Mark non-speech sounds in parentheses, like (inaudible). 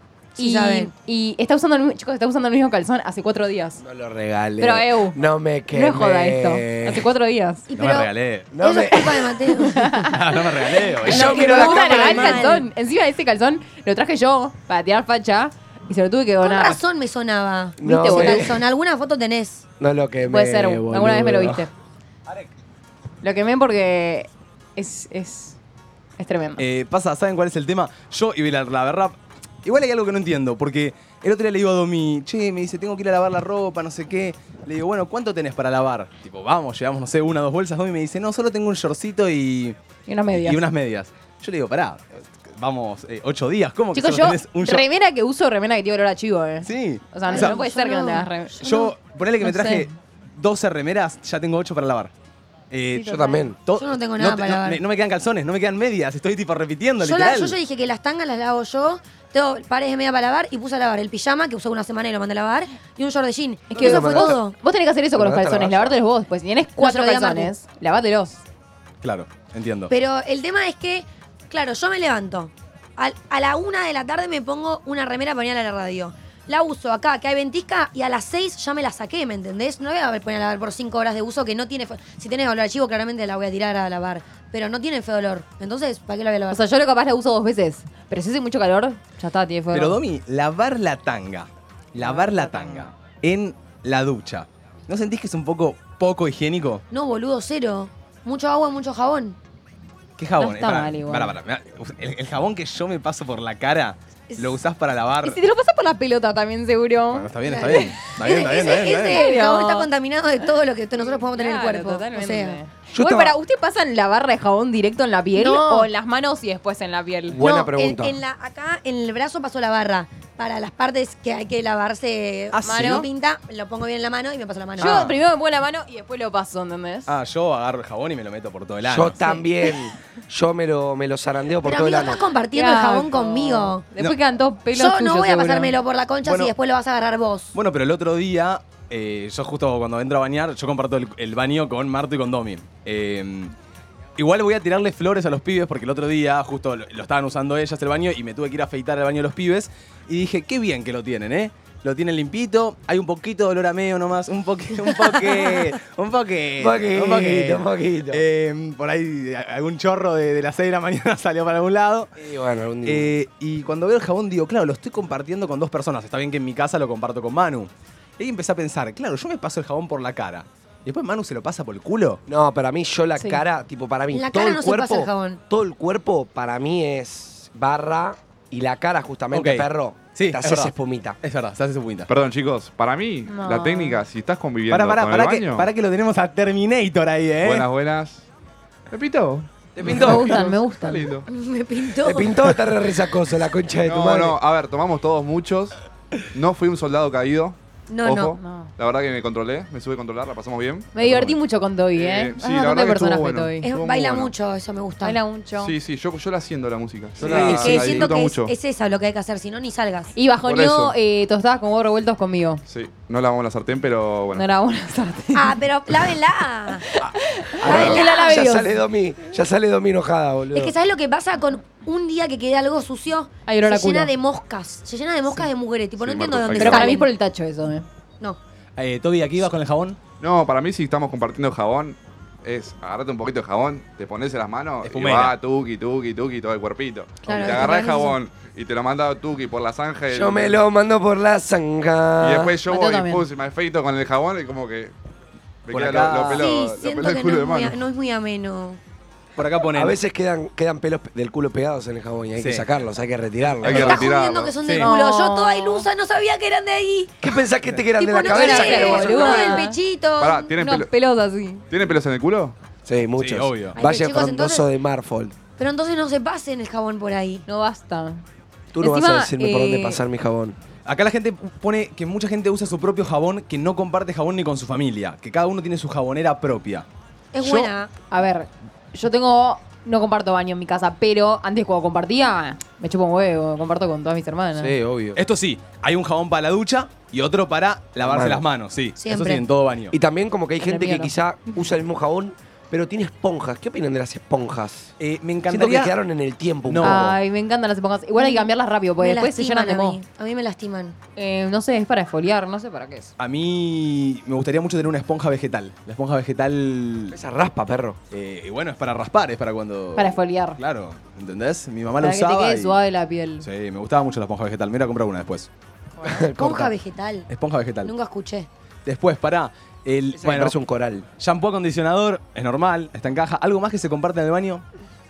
Sí y, saben. y está usando el, mi- chicos, está usando el mismo calzón hace cuatro días. No lo regales. Pero, Eu, No me No quemes. es joda esto. Hace cuatro días. Y No me regalé. No eso me- es culpa de (laughs) Mateo. No, no me regalé. güey. Yo No, que quiero me la gusta cámara regalar el mal. calzón. Encima de ese calzón lo traje yo para tirar facha y se lo tuve que Con donar. razón me sonaba. No, Ese me- calzón. ¿Alguna foto tenés? No lo quemes. Puede ser, alguna vez me lo boludo. viste. Lo quemé porque es, es, es tremendo. Eh, pasa, ¿saben cuál es el tema? Yo y la, la verdad, igual hay algo que no entiendo, porque el otro día le digo a Domi, che, me dice, tengo que ir a lavar la ropa, no sé qué. Le digo, bueno, ¿cuánto tenés para lavar? Tipo, vamos, llevamos, no sé, una o dos bolsas. Domi me dice, no, solo tengo un shortcito y, y unas medias. y unas medias. Yo le digo, pará, vamos, eh, ocho días, ¿cómo que Chicos, solo yo, tenés un short-?" remera que uso, remera que tiene olor a chivo, eh. Sí. O sea, no, O sea, no puede yo ser que no no. tengas remera. Yo, ponele que no me traje sé. 12 remeras, ya tengo 8 para lavar. Eh, Yo también. to- Yo no tengo nada para lavar. me- No, me quedan calzones, no me quedan medias, estoy tipo repitiendo, Yo, la- literal. yo ya dije que las tangas las lavo yo. Tengo pares de media para lavar y puse a lavar el pijama que usé una semana y lo mandé a lavar y un short de jean. Es Es que que eso lo fue mandaste- todo. Vos tenés que hacer eso con los Pero no te calzones, la vas a- lavártelos vos. Pues si tenés cuatro No, se lo voy a calzones, lavátelos. Claro, entiendo. Pero el tema es que, claro, yo me levanto. Al- a la una de la tarde me pongo una remera para ir a la radio. La uso acá, que hay ventisca, y a las seis ya me la saqué, ¿me entendés? No voy a poner a lavar por cinco horas de uso que no tiene... fe- Si tiene olor a chivo, claramente la voy a tirar a lavar. Pero no tiene feo olor. Entonces, ¿para qué la voy a lavar? O sea, yo lo capaz la uso dos veces. Pero si hace mucho calor, ya está, tiene fuego. Pero Domi, lavar la tanga, lavar la tanga en la ducha, ¿no sentís que es un poco poco higiénico? no, boludo, cero. Mucho agua, mucho jabón. ¿Qué jabón? Eh, No está Pará, mal igual. pará, pará, mirá, El, el jabón que yo me paso por la cara, Es- lo usás para Y lavar. si te lo pasas por la pelota también, seguro. Bueno, está bien, está bien. Está bien, está bien, está ese bien. está bien. (laughs) ese bien. jabón está contaminado de todo lo que nosotros podemos tener en el Claro, cuerpo. Totalmente. O sea, Yo Igual, estaba- para, ¿usted pasan la barra de jabón directo en la piel No. o en las manos y después en la piel? Buena No, en- pregunta. en la- acá en el brazo pasó la barra. Para las partes que hay que lavarse Ah, mano, ¿sí? pinta, lo pongo bien en la mano y me paso la mano. Yo Ah. primero me pongo la mano y después lo paso, ¿entendés? Ah, yo agarro el jabón y me lo meto por todo el Yo ano. también. Yo me lo, me lo zarandeo por Pero todo amigo, el ano. estás compartiendo el Qué jabón asco. conmigo. Después No. quedan todos pelos Yo tuyos, no voy a seguro. pasármelo por la concha Bueno. si después lo vas a agarrar vos. Bueno, pero el otro día, eh, yo justo cuando entro a bañar, yo comparto el, el baño con Marto y con Domi. Eh, igual voy a tirarle flores a los pibes porque el otro día justo lo, lo estaban usando ellas el baño y me tuve que ir a afeitar el baño de los pibes. Y dije, qué bien que lo tienen, ¿eh? Lo tienen limpito, hay un poquito de olor a meo nomás, un poquito, un (laughs) poquito, un poquito, Poquito, un poquito. Eh, por ahí a- algún chorro de, de las 6 de la mañana (laughs) salió para algún lado. Y bueno, algún día. Eh, y cuando veo el jabón digo, claro, lo estoy compartiendo con dos personas. Está bien que en mi casa lo comparto con Manu. Y ahí empecé a pensar, claro, yo me paso el jabón por la cara. Y después Manu se lo pasa por el culo. No, para mí yo la Sí. cara, tipo para mí, En la todo cara el no se cuerpo, pasa el jabón. todo el cuerpo para mí es barra y la cara justamente, Ok. perro, Sí, te es haces verdad. espumita. Es verdad, se hace su pinta. Perdón, chicos, para mí, No. la técnica, si estás conviviendo Para, para, con para el que, baño. para que lo tenemos a Terminator ahí, ¿eh? Buenas, buenas. ¿Te pintó? ¿Te Me pintó? gustan, me gustan. Está lindo. (laughs) Me pintó. Te pintó estar re resacoso la concha de tu No, madre. no, a ver, tomamos todos muchos. No fui un soldado caído. No, Ojo. no. No. La verdad que me controlé, me supe controlar, la pasamos bien. Me divertí mucho con Toby, ¿eh? Eh, Es sí, bastante la verdad que estuvo personaje bueno. Toby. Es- Estuvo muy baila bueno. mucho, eso me gusta. Baila mucho. Sí, sí, yo, yo la siento la música. Yo Sí, sí, la, que Ah, la siento disfruto que es, mucho. es esa lo que hay que hacer, si no, ni salgas. Y Por bajoneó eso. eh, tostadas con huevos revueltos conmigo. Sí, no la vamos a la sartén, pero bueno. No era (laughs) una sartén. Ah, pero lávenla. Ah, que la lave ya Dios. sale Domi, ya sale Domi enojada, boludo. Es que ¿sabes lo que pasa con un día que queda algo sucio? Hay olor se a culo. llena de moscas. Se llena de moscas de mugre. Tipo, no Sí, entiendo de dónde Martu, hay que- Pero para mí salen. es por el tacho eso, ¿eh? No. Eh, Toby, ¿aquí vas con el jabón? No, para mí si estamos compartiendo jabón, es agarrate un poquito de jabón, te pones en las manos Espumera. y va tuki, tuki, tuki, todo el cuerpito. Claro, y te te agarrás pones jabón y te lo manda tuki por la zanja. y- Yo me lo mando por la zanja. Y después yo Mateo voy y también. puse, me afeito con el jabón y como que... Me Por queda acá. lo, lo pelo, sí, lo siento pelo el que culo no de es, muy, mano. no es muy ameno. Por acá ponen. A veces quedan, quedan pelos del culo pegados en el jabón y hay que Sí. sacarlos, hay que retirarlos. Hay Me que está retirarlo. jodiendo que son de Sí. culo. Yo No. toda ilusa no sabía que eran de ahí. ¿Qué pensás que te quedan de la no cabeza? sé, que lo vas a boludo. no, comer? del pechito. Pará, ¿tienen, Unos pelo- pelos así. ¿tienen pelos en el culo? Sí, muchos. Sí, obvio. Ay, Valle pero chicos, frondoso entonces- de Marfold. Pero entonces no se pasen el jabón por ahí. No basta. Tú no vas a Encima, decirme por dónde eh, pasar mi jabón. Acá la gente pone que mucha gente usa su propio jabón, que no comparte jabón ni con su familia, que cada uno tiene su jabonera propia. Es Yo- buena. ¿eh? A ver, yo tengo no comparto baño en mi casa, pero antes cuando compartía, me chupo un huevo, comparto con todas mis hermanas. Sí, obvio. Esto sí, hay un jabón para la ducha y otro para lavarse Mano. las manos, sí. Eso Siempre. sí, en todo baño. Eh, Y también como que hay gente mía que no. quizá usa el mismo jabón, pero tiene esponjas. ¿Qué opinan de las esponjas? Eh, me Siento que encantaría. quedaron en el tiempo un No. poco. Ay, me encantan las esponjas. Igual hay que cambiarlas rápido, porque me después se lastiman llenan de a moho. mí. A mí me lastiman. Eh, no sé, es para esfoliar, no sé para qué es. A mí me gustaría mucho tener una esponja vegetal. La esponja vegetal. Esa raspa, perro. eh, y bueno, es para raspar, es para cuando. Para esfoliar. Claro, ¿entendés? Mi mamá la Para que te usaba. quede y- suave la piel. Sí, me gustaba mucho la esponja vegetal. Me voy a comprar una después. Esponja vegetal. Esponja vegetal. Nunca escuché. Después, para el. Esa Bueno, es un coral. shampoo acondicionador, es normal, está en caja. ¿Algo más que se comparte en el baño?